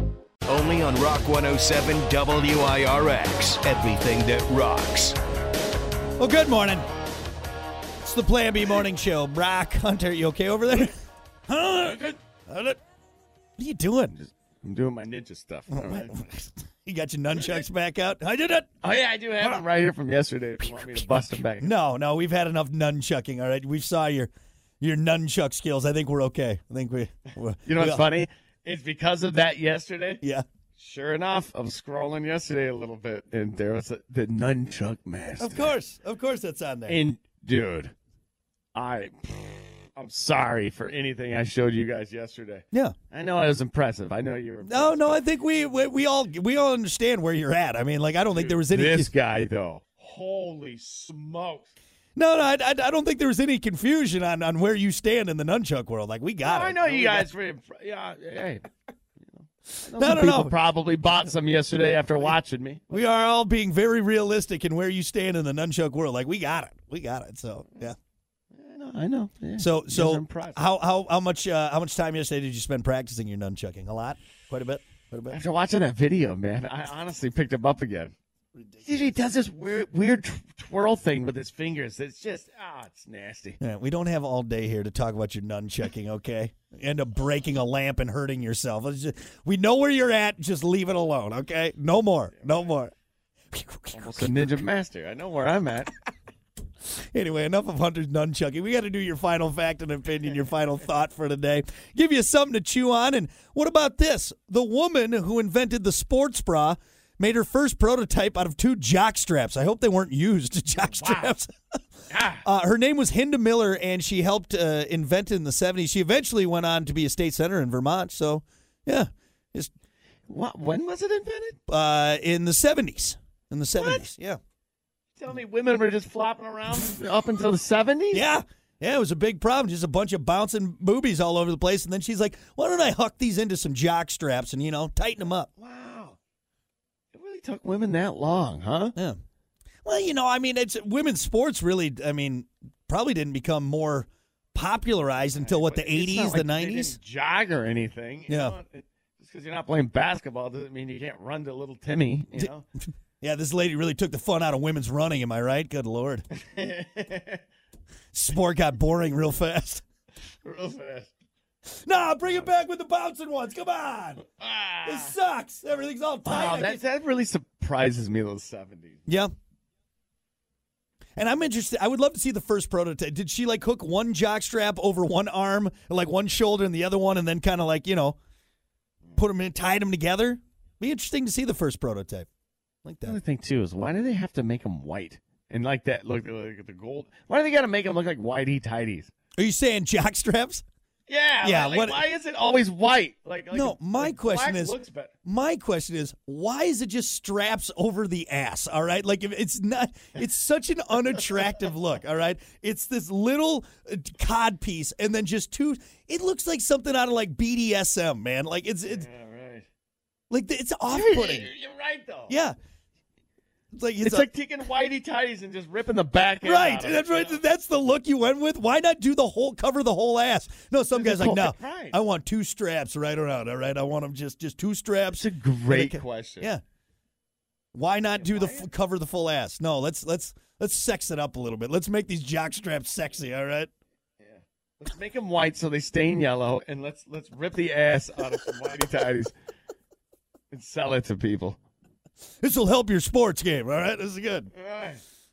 Only on Rock 107 WIRX. Everything that rocks. Well, good morning. It's the Plan B Morning Show. Brock Hunter, you okay over there? Huh? what are you doing? I'm doing my ninja stuff. all right? You got your nunchucks back out? I did it. Oh yeah, I do have them right here from yesterday. If you want me to bust them back? No, no, we've had enough nunchucking. All right, we saw your your nunchuck skills. I think we're okay. I think we. we're- You know we what's all- funny? It's because of that yesterday. Yeah. Sure enough, I'm scrolling yesterday a little bit, and there was a, the nunchuck master. Of course, of course, that's on there. And dude, I, I'm sorry for anything I showed you guys yesterday. Yeah. I know it was impressive. I know you were. No, impressed, no, but I think we, we we all we all understand where you're at. I mean, like I don't think there was any. This guy though. Holy smokes! no, no, I, I, I don't think there was any confusion on, on where you stand in the nunchuck world. Like we got it. I know you We got- guys were. impre- Yeah. Hey. No, No, no, people no. probably bought some yesterday after watching me. We are all being very realistic in where you stand in the nunchuck world. Like we got it, we got it. So yeah. I know. I know. yeah. So These are so impressive. how how how much uh, how much time yesterday did you spend practicing your nunchucking? A lot, quite a bit, quite a bit. after watching that video, man, I honestly picked him up again. He does this weird, weird tw- twirl thing with his fingers. It's just ah, it's nasty. Yeah, we don't have all day here to talk about your nunchucking, okay? End up breaking a lamp and hurting yourself. Let's just- we know where you're at. Just leave it alone, okay? No more. No more. Almost a ninja master. I know where I'm at. Anyway, enough of Hunter's nunchucking. We got to do your final fact and opinion, your final thought for today. Give you something to chew on. And what about this? The woman who invented the sports bra made her first prototype out of two jock straps. I hope they weren't used jock straps. Ah, Uh, her name was Hinda Miller, and she helped uh, invent it in the 70s. She eventually went on to be a state senator in Vermont. So, yeah, just what? When was it invented? uh, in the 70s. In the 70s. Yeah. Tell me, women were just flopping around up until the '70s. Yeah. Yeah, it was a big problem. Just a bunch of bouncing boobies all over the place. And then she's like, why don't I huck these into some jock straps and, you know, tighten them up? Wow. It really took women that long, huh? Yeah. Well, you know, I mean, it's women's sports really, I mean, probably didn't become more popularized until what, the But it's 80s, not the like they 90s? didn't jog or anything. you Yeah. know? Just because you're not playing basketball doesn't mean you can't run to little Timmy. You know. Yeah, this lady really took the fun out of women's running. Am I right? Good Lord. Sport got boring real fast. Real fast. Nah, bring it back with the bouncing ones. Come on. Ah. This sucks. Everything's all tight. Wow, I that, can't- that really surprises me. Those seventies. Yeah. And I'm interested. I would love to see the first prototype. Did she like hook one jock strap over one arm, like one shoulder and the other one, and then kind of like, you know, put them in, tied them together? Be interesting to see the first prototype. Like The other that. thing too is why do they have to make them white and like that? Look, look at the gold. Why do they got to make them look like whitey tidies? Are you saying jock straps? Yeah, Yeah, Like, what- why is it always white? Like, like No, my like question black is- looks better. My question is, why is it just straps over the ass? All right, like if it's not, it's such an unattractive look. All right, it's this little uh, cod piece, and then just two. It looks like something out of like BDSM, man. Like it's it's Yeah, right. like it's off-putting. You're, you're right though. Yeah, it's like It's, it's, a- like taking whitey tidies and just ripping the back end. right. out of it, That's right. you know? That's the look you went with. Why not do the whole cover the whole ass? No, some guys Just like hold no. it right. I want two straps right around. All right, I want them just just two It's straps. a great Like, question. Yeah. Why not do the why- f- cover the full ass? No, let's let's let's sex it up a little bit. Let's make these jock straps sexy. All right. Let's make them white so they stain yellow, and let's let's rip the ass out of some whitey tidies and sell it to people. This will help your sports game. All right. This is good.